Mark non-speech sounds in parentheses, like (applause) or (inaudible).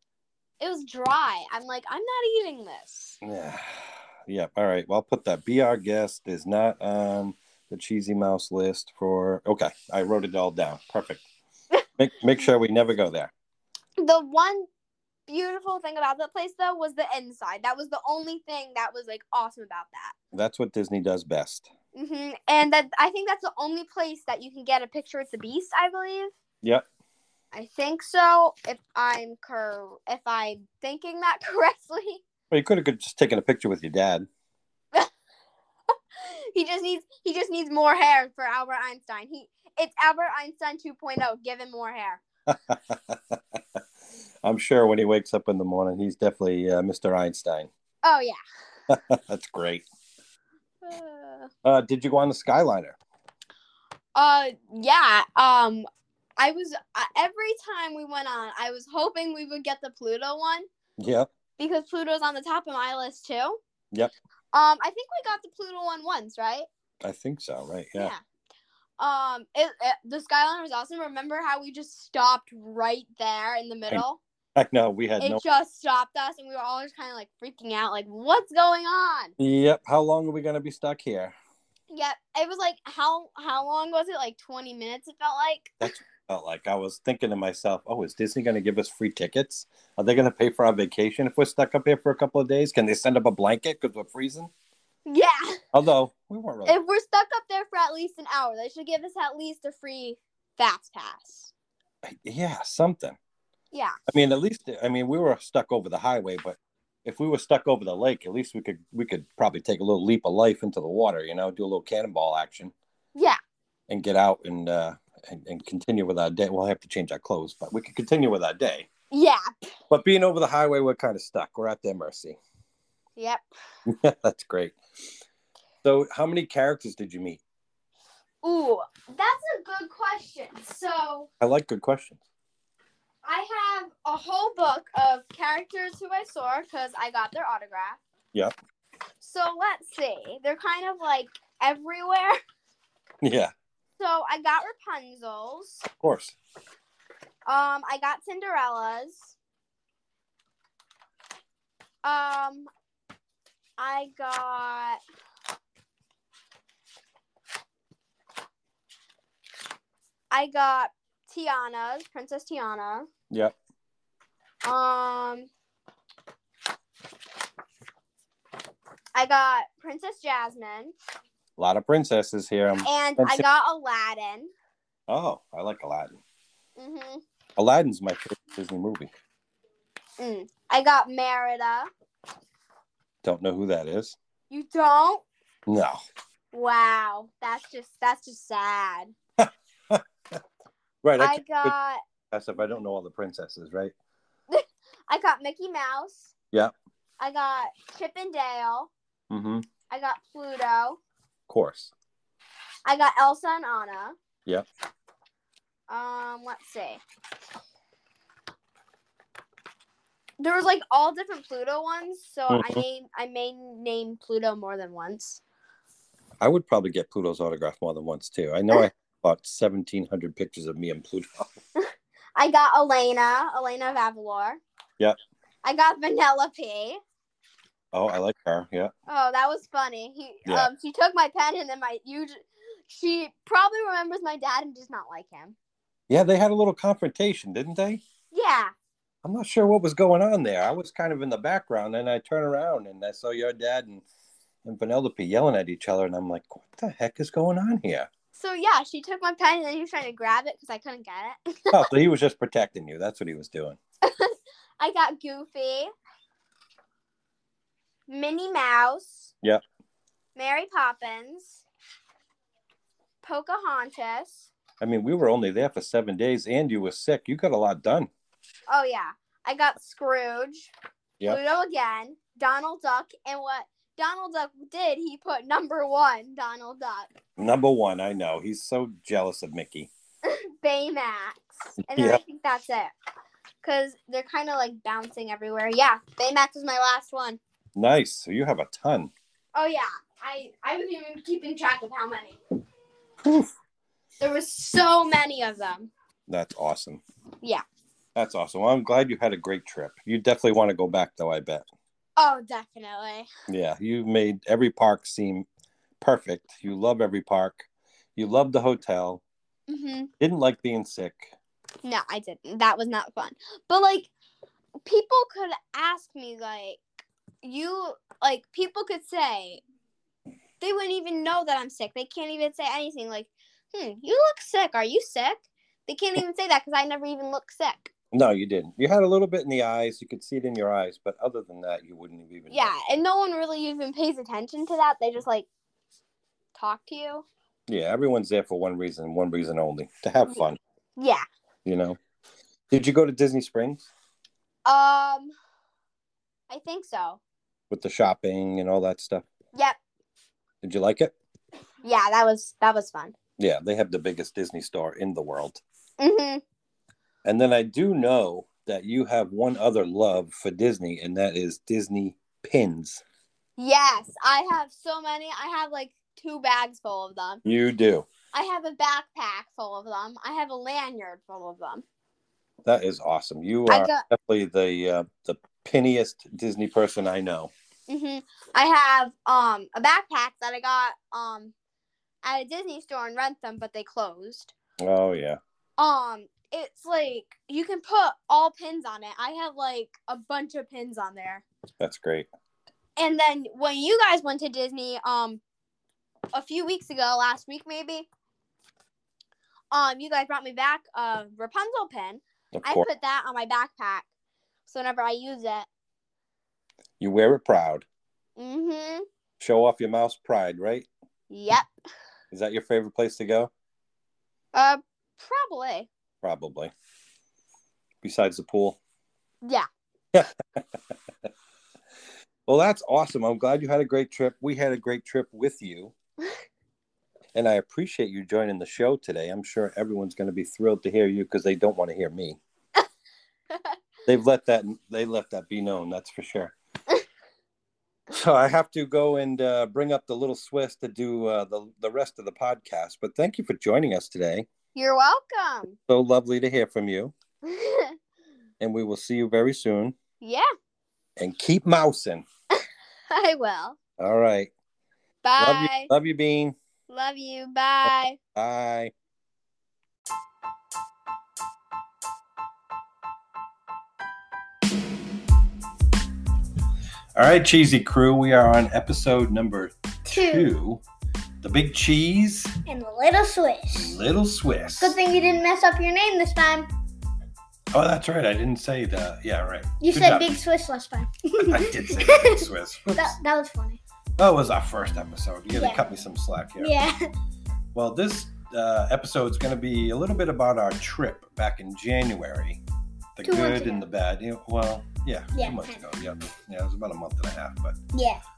It was dry. I'm like, I'm not eating this. (sighs) Yeah. Yep. All right. Well, I'll put that. Be our guest is not on the cheesy mouse list for. Okay, I wrote it all down. Perfect. Make make sure we never go there. The one beautiful thing about that place though was the inside. That was the only thing that was like awesome about that. That's what Disney does best. hmm And that I think that's the only place that you can get a picture with the beast. I believe. Yep. I think so. If I'm cor- if I'm thinking that (laughs) correctly. Well, you could have just taken a picture with your dad. he just needs he just needs more hair for Albert Einstein. He it's Albert Einstein 2.0. Give him more hair. I'm sure when he wakes up in the morning, he's definitely uh, Mr. Einstein. (laughs) Oh yeah. That's great. Uh, Uh, did you go on the Skyliner? (sighs) Uh yeah. Um I was uh, every time we went on, I was hoping we would get the Pluto one Yep. because Pluto's on the top of my list too. Yep. Um I think we got the Pluto one once, right? I think so. Right. Yeah. Um it, it the Skyliner was awesome. Remember how we just stopped right there in the middle? I know we had it no. just stopped us and we were all just kind of like freaking out like what's going on Yep. How long are we gonna be stuck here? yep it was like how how long was it like 20 minutes it felt like felt like I was thinking to myself, "Oh, is Disney going to give us free tickets? Are they going to pay for our vacation if we're stuck up here for a couple of days? Can they send up a blanket because we're freezing?" yeah Although we weren't really. if we're stuck up there for at least an hour they should give us at least a free fast pass yeah, something. yeah I mean, at least I mean we were stuck over the highway, but if we were stuck over the lake, at least we could we could probably take a little leap of life into the water, you know, do a little cannonball action Yeah. and get out and uh and, and continue with our day. We'll have to change our clothes, but we could continue with our day. Yeah. But being over the highway, we're kind of stuck. We're at their mercy. Yep. (laughs) That's great. So, how many characters did you meet? Ooh, that's a good question. So I like good questions. (laughs) I have a whole book of characters who I saw because I got their autograph. Yep. So let's see. They're kind of like everywhere. Yeah, So I got Rapunzel's. of course. Um, I got Cinderella's. Um, I got. I got Tiana's Princess Tiana. Yep. Um, I got Princess Jasmine, A lot of princesses here. Um, and I Princess- got Aladdin. oh, I like Aladdin. hmm Aladdin's my favorite Disney movie. Mm. I got Merida. Don't know who that is. You don't? No. Wow, that's just that's just sad. Right. I I can't got pass if I don't know all the princesses, right? I got Mickey Mouse. Yeah. I got Chip and Dale. Mm-hmm. Of I got Pluto. course. I got Elsa and Anna. Yep. Um, let's see. There was like all different Pluto ones, so I Mhm. name I may name Pluto more than once. I would probably get Pluto's autograph more than once too. I know I have about seventeen hundred pictures of me and Pluto. (laughs) I got Elena, Elena of Avalor. Yep. I got Vanellope. Oh, I like her. Yeah. Oh, that was funny. He Yeah. um she took my pen and then my you j- she probably remembers my dad and does not like him. Yeah, they had a little confrontation, didn't they? Yeah. I'm not sure what was going on there. I was kind of in the background, and I turn around and I saw your dad and and Penelope yelling at each other, and I'm like, "What the heck is going on here?" So yeah, she took my pen and then he was trying to grab it because I couldn't get it. (laughs) oh, so he was just protecting you. That's what he was doing. I got Goofy, Minnie Mouse. Yep. Mary Poppins. Pocahontas. I mean, we were only there for seven days, and you were sick. You got a lot done. Oh yeah, I got Scrooge. Yep. Pluto again. Donald Duck and what Donald Duck did, he put number one Donald Duck. Number one, I know he's so jealous of Mickey. (laughs) Baymax. And then Yeah. I think that's it. Because they're kind of like bouncing everywhere. Yeah, Baymax was my last one. Nice. So you have a ton. Oh, yeah. I, I was even keeping track of how many. Oof. There was so many of them. That's awesome. Yeah. That's awesome. Well, I'm glad you had a great trip. You definitely want to go back, though. I bet. Oh, definitely. Yeah, you made every park seem perfect. You love every park. You love the hotel. hmm Didn't like being sick. No, I didn't. That was not fun. But like, people could ask me, like, you, like, people could say, they wouldn't even know that I'm sick. They can't even say anything like, hmm, you look sick. Are you sick? They can't even say that because I never even look sick. No, you didn't. You had a little bit in the eyes. You could see it in your eyes, but other than that, you wouldn't have even. known. Yeah, and no one really even pays attention to that. They just like talk to you. Yeah, everyone's there for one reason, one reason only to have fun, Yeah. you know? Did you go to Disney Springs Um, I think so. with the shopping and all that stuff? Yep. Did you like it? Yeah, that was that was fun. Yeah, they have the biggest Disney store in the world. Mhm. And then I do know that you have one other love for Disney, and that is Disney pins. Yes, I have so many. I have like two bags full of them. You do. I have a backpack full of them. I have a lanyard full of them. That is awesome. You I are got- definitely the uh, the pinniest Disney person I know. hmm I have um a backpack that I got um at a Disney store in Rentham, but they closed. Oh yeah, Um, it's like you can put all pins on it. I have like a bunch of pins on there. that's great. And then when you guys went to Disney, um, a few weeks ago, last week maybe, um, you guys brought me back a Rapunzel pin. Of I course, put that on my backpack, so whenever I use it, You wear it proud. Mm-hmm. Show off your mouse pride, right? Yep. Is that your favorite place to go? Uh, probably. Probably. Besides the pool. Yeah. (laughs) Well, that's awesome. I'm glad you had a great trip. We had a great trip with you. and I appreciate you joining the show today. I'm sure everyone's going to be thrilled to hear you because they don't want to hear me. They've let that they let that be known, that's for sure. so I have to go and uh, bring up the little Swiss to do uh, the the rest of the podcast. But thank you for joining us today. You're welcome. (laughs) So lovely to hear from you, and we will see you very soon. yeah, And keep mousing. I will. All right. Love Bye. you, love you, Bean. Love you. Bye. Bye. All right, Cheesy Crew, we are on episode number Two. two The Big Cheese, And the little Swiss. Little Swiss. Good thing you didn't mess up your name this time. Oh, that's right. I didn't say the. Yeah, right. You Good said job. Big Swiss last time. (laughs) I did say the Big Swiss. Oops. That, that was funny. That was our first episode. You gotta Yeah. cut me some slack here. Yeah. Well, this uh, episode is going to be a little bit about our trip back in January, the Two months good ago. and the bad. You know, well, yeah, Yeah, two months kind ago. Yeah, yeah, it was about a month and a half. But Yeah.